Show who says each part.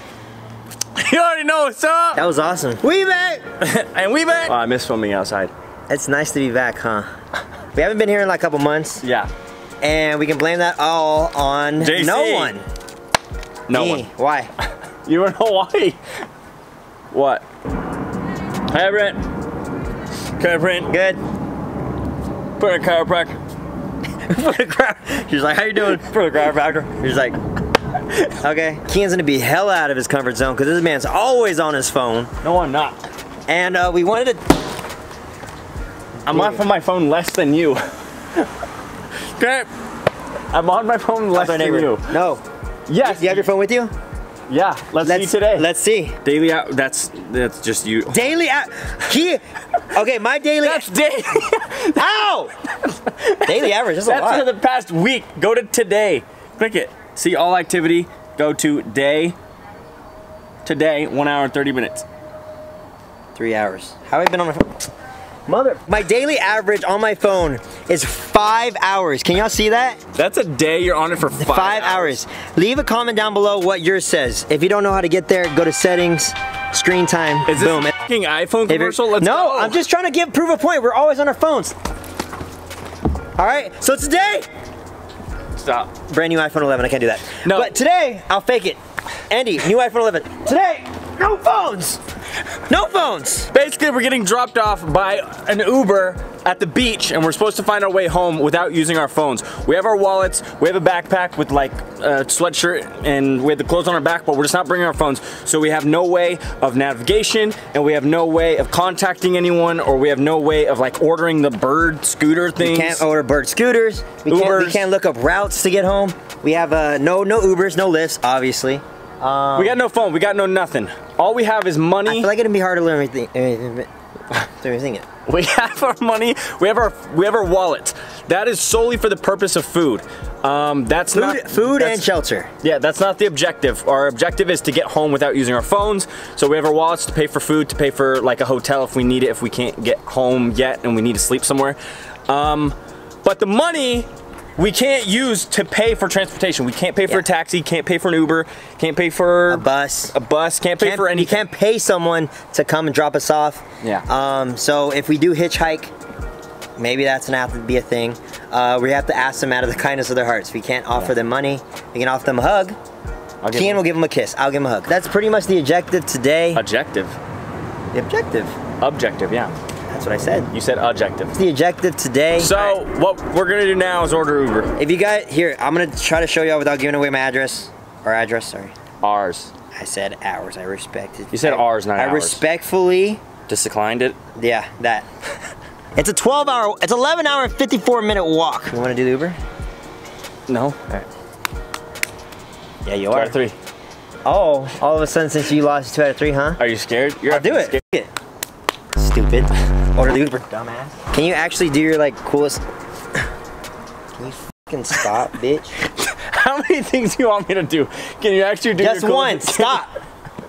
Speaker 1: You already know what's up.
Speaker 2: That was awesome. We back!
Speaker 1: and we back. Oh, I miss filming outside.
Speaker 2: It's nice to be back, huh? We haven't been here in like a couple months,
Speaker 1: Yeah.
Speaker 2: and we can blame that all on
Speaker 1: JC.
Speaker 2: no one.
Speaker 1: No
Speaker 2: Me.
Speaker 1: one.
Speaker 2: Why?
Speaker 1: You were in Hawaii. What? Hey, Brent. Okay, Brent.
Speaker 2: Good.
Speaker 1: Put a chiropractor.
Speaker 2: For the crowd. She's like, how you doing? For the chiropractor. He's like, okay. Kian's gonna be hell out of his comfort zone because this man's always on his phone.
Speaker 1: No, I'm not.
Speaker 2: And uh, we wanted to
Speaker 1: I'm off on my phone less than you. okay. I'm on my phone less than you.
Speaker 2: No.
Speaker 1: Yes.
Speaker 2: You have your phone with you?
Speaker 1: Yeah. Let's,
Speaker 2: Let's
Speaker 1: see today.
Speaker 2: Let's see.
Speaker 1: Daily out. That's that's just you.
Speaker 2: Daily app. He. Okay, my daily.
Speaker 1: That's day.
Speaker 2: Ow! daily average. That's a
Speaker 1: That's for the past week. Go to today. Click it. See all activity. Go to day. Today, one hour and 30 minutes.
Speaker 2: Three hours. How have I been on my phone? Mother. My daily average on my phone is five hours. Can y'all see that?
Speaker 1: That's a day you're on it for five,
Speaker 2: Five, hours. Leave a comment down below what yours says. If you don't know how to get there, go to settings, screen time,
Speaker 1: Is this
Speaker 2: boom.
Speaker 1: a fucking iPhone commercial? Let's
Speaker 2: no,
Speaker 1: go.
Speaker 2: I'm just trying to give prove a point. We're always on our phones. All right, so it's today,
Speaker 1: Stop.
Speaker 2: brand new iPhone 11. I can't do that.
Speaker 1: No.
Speaker 2: But today, I'll fake it. Andy, new iPhone 11. Today, no phones. No phones.
Speaker 1: Basically, we're getting dropped off by an Uber at the beach, and we're supposed to find our way home without using our phones. We have our wallets, we have a backpack with like a sweatshirt, and we have the clothes on our back, but we're just not bringing our phones. So we have no way of navigation, and we have no way of contacting anyone, or we have no way of like ordering the bird scooter
Speaker 2: We
Speaker 1: things.
Speaker 2: can't order bird scooters. We can't, we can't look up routes to get home. We have uh, no no Ubers, no Lyfts, obviously. Um,
Speaker 1: we got no phone, we got no nothing. All we have is money.
Speaker 2: I feel like it'd be hard to learn everything. everything- everything.
Speaker 1: We have our money. We have our we have our wallet. That is solely for the purpose of food. Um, that's
Speaker 2: Food,
Speaker 1: not
Speaker 2: food
Speaker 1: that's-
Speaker 2: and shelter.
Speaker 1: Yeah, that's not the objective. Our objective is to get home without using our phones. So we have our wallets to pay for food, to pay for like a hotel if we need it, if we can't get home yet and we need to sleep somewhere. Um, but the money we can't use to pay for transportation. We can't pay for
Speaker 2: Yeah.
Speaker 1: a taxi, can't pay for an Uber, can't pay for
Speaker 2: A bus.
Speaker 1: a bus, can't pay
Speaker 2: Can't-
Speaker 1: for
Speaker 2: you
Speaker 1: anything.
Speaker 2: can't pay someone to come and drop us off.
Speaker 1: Yeah.
Speaker 2: Um, so if we do hitchhike, maybe that's gonna have to be a thing. Uh, we have to ask them out of the kindness of their hearts. We can't offer them money. We can offer them a hug.
Speaker 1: I'll give
Speaker 2: Kian will give them a kiss. I'll give him a hug. That's pretty much the objective today.
Speaker 1: objective.
Speaker 2: The objective.
Speaker 1: Objective, yeah.
Speaker 2: That's what I said.
Speaker 1: You said objective.
Speaker 2: The objective today.
Speaker 1: So what we're gonna do now is order Uber.
Speaker 2: if you guys here, I'm gonna try to show y'all without giving away my address or address. Sorry,
Speaker 1: Ours.
Speaker 2: I said ours. I respected.
Speaker 1: You said
Speaker 2: I,
Speaker 1: ours, not
Speaker 2: I
Speaker 1: ours.
Speaker 2: I respectfully.
Speaker 1: Just declined it.
Speaker 2: Yeah, that. it's a 12 hour. It's 11 hour and 54 minute walk. You want to do the Uber?
Speaker 1: No. All right.
Speaker 2: Yeah, you
Speaker 1: Two out of three.
Speaker 2: Oh, all of a sudden since you lost two out of three, huh?
Speaker 1: Are you scared? You're
Speaker 2: I'll do it.
Speaker 1: scared.
Speaker 2: It. Stupid. Order the Uber, dumbass. Can you actually do your like coolest? Can you fucking stop, bitch?
Speaker 1: How many things do you want me to do? Can you actually do
Speaker 2: Just
Speaker 1: your
Speaker 2: one.
Speaker 1: coolest-
Speaker 2: Stop.